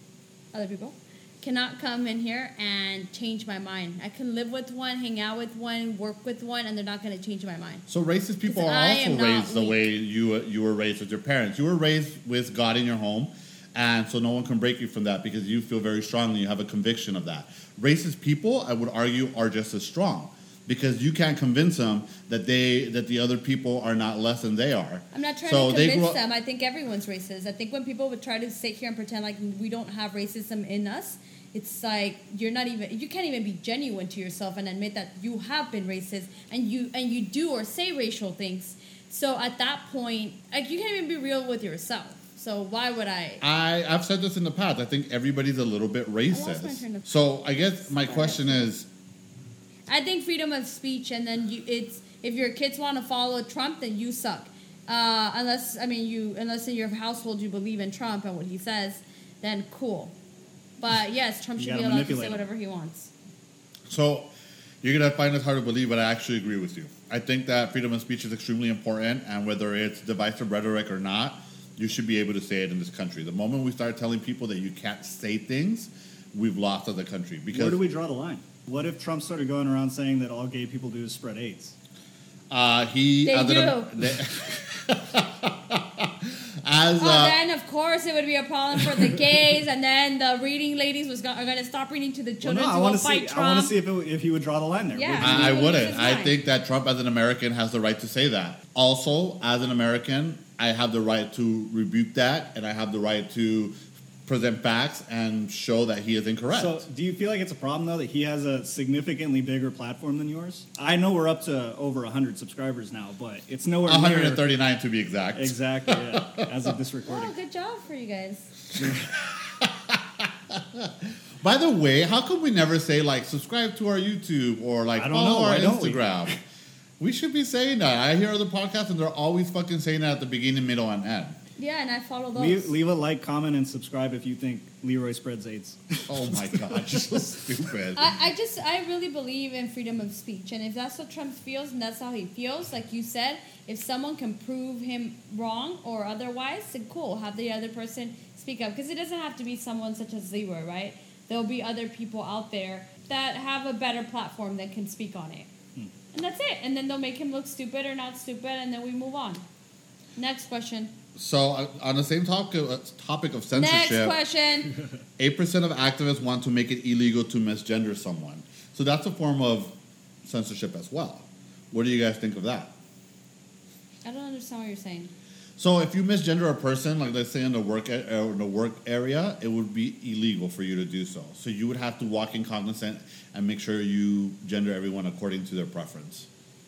other people, cannot come in here and change my mind. I can live with one, hang out with one, work with one, and they're not going to change my mind. So racist people Because are I am also not raised the weak. way you you were raised with your parents. You were raised with God in your home, and so no one can break you from that because you feel very strongly. You have a conviction of that. Racist people, I would argue, are just as strong because you can't convince them that they that the other people are not less than they are. I'm not trying So to they convince grew up- them. I think everyone's racist. I think when people would try to sit here and pretend like we don't have racism in us, it's like you're not even you can't even be genuine to yourself and admit that you have been racist and you and you do or say racial things. So at that point, like you can't even be real with yourself. So why would I? I, I've said this in the past. I think everybody's a little bit lost my train racist. of- So I guess my Sorry. question is, I think freedom of speech, and then you, it's if your kids want to follow Trump, then you suck. Uh, unless I mean you, unless in your household you believe in Trump and what he says, then cool. But yes, Trump You should gotta be allowed to manipulate say him. whatever he wants. So you're gonna find this hard to believe, but I actually agree with you. I think that freedom of speech is extremely important, and whether it's divisive rhetoric or not, you should be able to say it in this country. The moment we start telling people that you can't say things, we've lost as a country. Where Because do we draw the line? What if Trump started going around saying that all gay people do is spread AIDS? uh, he They as an Am- do. they- as Oh, uh, then of course it would be a problem for the gays, and then the reading ladies was go- are going to stop reading to the Well, children no, I to want go to see. fight I Trump. want to see if, it, if he would draw the line there. Yeah. Would I, I He loses wouldn't. his I mind. think that Trump, as an American, has the right to say that. Also, as an American, I have the right to rebuke that, and I have the right to present facts and show that he is he- incorrect. So, do you feel like it's a problem though that he has a significantly bigger platform than yours? I know we're up to over hundred subscribers now, but it's nowhere near 139 to be exact. Exactly. Yeah, as of this recording. Wow, Oh, good job for you guys. By the way, how come we never say like subscribe to our YouTube or like I don't follow know. our Why don't we? Instagram? We? should be saying that. I hear other podcasts and they're always fucking saying that at the beginning, middle, and end. Yeah, and I follow those. Leave, leave a like, comment, and subscribe if you think Leroy spreads AIDS. Oh my god, you're so stupid. I, I just I really believe in freedom of speech, and if that's what Trump feels and that's how he feels, like you said, if someone can prove him wrong or otherwise, then cool, have the other person speak up because it doesn't have to be someone such as Leroy, right? There'll be other people out there that have a better platform that can speak on it, and that's it. And then they'll make him look stupid or not stupid, and then we move on. Next question. So uh, on the same topic, uh, topic of Next censorship, question. eight percent of activists want to make it illegal to misgender someone. So that's a form of censorship as well. What do you guys think of that? I don't understand what you're saying. So if you misgender a person, like let's say in the work a- uh, in the work area, it would be illegal for you to do so. So you would have to walk in cognizant and make sure you gender everyone according to their preference.